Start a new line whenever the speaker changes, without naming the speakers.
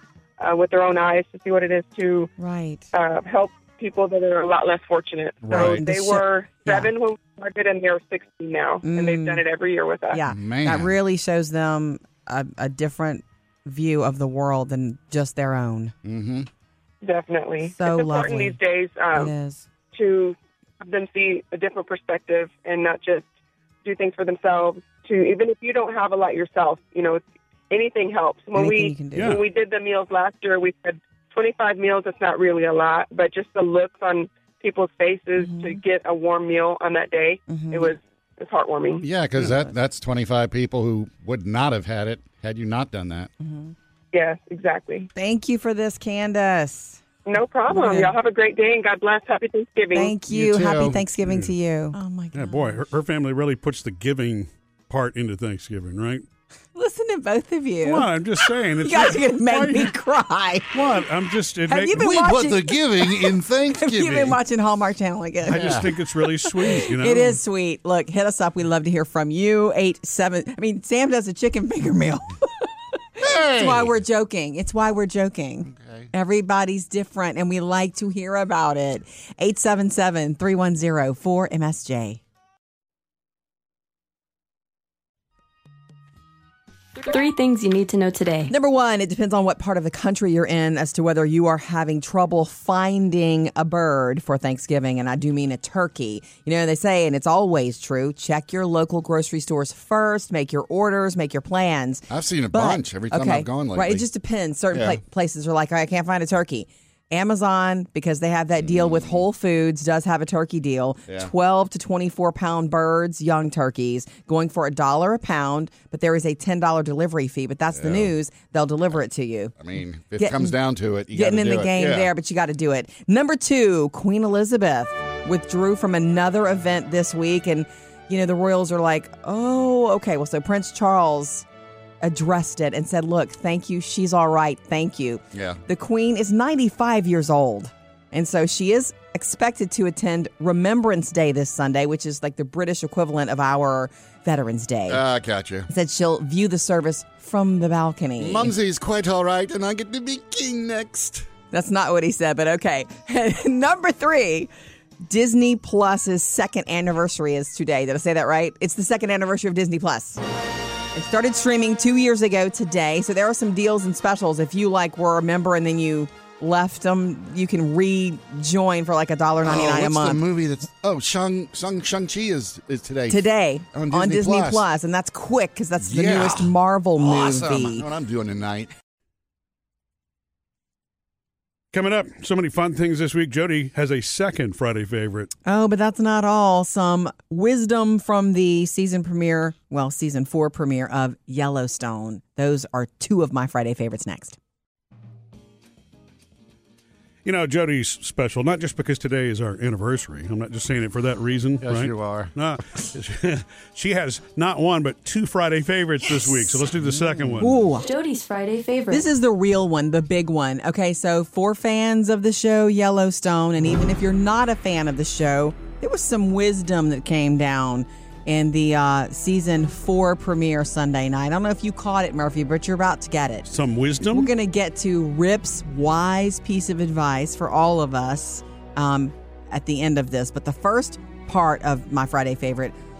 uh, with their own eyes, to see what it is to
Right.
uh, help people that are a lot less fortunate. So
Right.
they
The shi-
were
yeah.
seven when we started, and they're sixteen now, and
Mm.
they've done it every year with us.
Yeah.
Man.
That really shows them a, a different view of the world than just their own.
Mm-hmm.
Definitely,
So
it's important
lovely.
these days um,
Oh.
it is.
to have them see a different perspective and not just do things for themselves. To even if you don't have a lot yourself, you know, it's- anything helps. When
Anything
we
you can do.
Yeah.
when we did the meals last year, we said 25 meals. It's not really a lot, but just the looks on people's faces to
Mm-hmm.
get a warm meal on that day, it was it's heartwarming.
Yeah, because that, that's 25 people who would not have had it had you not done that.
Yes, exactly.
Thank you for this, Candace.
No problem.
Good.
Y'all have a great day and God bless. Happy Thanksgiving.
Thank you.
You
Happy
too.
Thanksgiving to you. Oh my
Yeah,
God.
boy, her, her family really puts the giving part into Thanksgiving, right?
Listen to both of you.
What? I'm just saying. It's
You guys are going to
Why-
make me cry.
What? I'm just. It
Have
make-
you been
we
watching-
put the giving in
Have
Thanksgiving.
you been watching Hallmark Channel again?
I just think it's really sweet. You know,
It is sweet. Look, hit us up. We'd love to hear from you. Eight seven. I mean, Sam does a chicken finger meal. That's why we're joking. It's why we're joking. Everybody's different, and we like to hear about it. 877 310 4MSJ.
Three things you need to know today.
Number one, it depends on what part of the country you're in as to whether you are having trouble finding a bird for Thanksgiving, and I do mean a turkey. You know, they say, and it's always true, check your local grocery stores first, make your orders, make your plans.
I've seen a
But-
bunch every time
okay,
I've gone lately.
Right, it just depends. Certain
Yeah.
pla- places are like, I can't find a turkey. Amazon, because they have that deal
Mm.
with Whole Foods, does have a turkey deal. 12 to 24 pound birds, young turkeys, going for a dollar a pound, but there is a $10 delivery fee. But that's the news. They'll deliver it to you
I mean, if it
Getting-
comes down to it, you
getting
gotta
in
do
the
it.
game
Yeah.
there, but you got to do it. Number two, Queen Elizabeth withdrew from another event this week, and you know the royals are like, oh, okay, well, so Prince Charles addressed it and said, look, thank you, she's all right, thank you.
Yeah.
The Queen is 95 years old, and so she is expected to attend Remembrance Day this Sunday, which is like the British equivalent of our Veterans Day.
Ah, gotcha.
said she'll view the service from the balcony.
Mumsy's quite all right, and I get to be king next.
That's not what he said, but okay. Number three, Disney Plus's second anniversary is today. Did I say that right? It's the second anniversary of Disney Plus. It started streaming two years ago today, so there are some deals and specials. If you like were a member and then you left them, you can rejoin for like a dollar ninety
oh,
nine a
what's
month.
the movie that's oh Shang Shang Shang Chi is is today
Today
on Disney,
Plus. and that's quick because that's the
Yeah.
newest Marvel
Awesome.
movie.
That's What I'm doing tonight.
Coming up, so many fun things this week. Jody has a second Friday favorite.
Oh, but that's not all. Some wisdom from the season premiere, well, season four premiere of Yellowstone. Those are two of my Friday favorites next.
You know, Jody's special, not just because today is our anniversary. I'm not just saying it for that reason.
Yes,
right?
you are.
Nah. she has not one, but two Friday favorites this week. So let's do the second one.
Ooh.
Jody's Friday favorite.
This is the real one, the big one. Okay, so for fans of the show Yellowstone, and even if you're not a fan of the show, there was some wisdom that came down in the uh, season four premiere Sunday night. I don't know if you caught it, Murphy, but you're about to get it.
Some wisdom.
We're going to get to Rip's wise piece of advice for all of us um, at the end of this. But the first part of my Friday favorite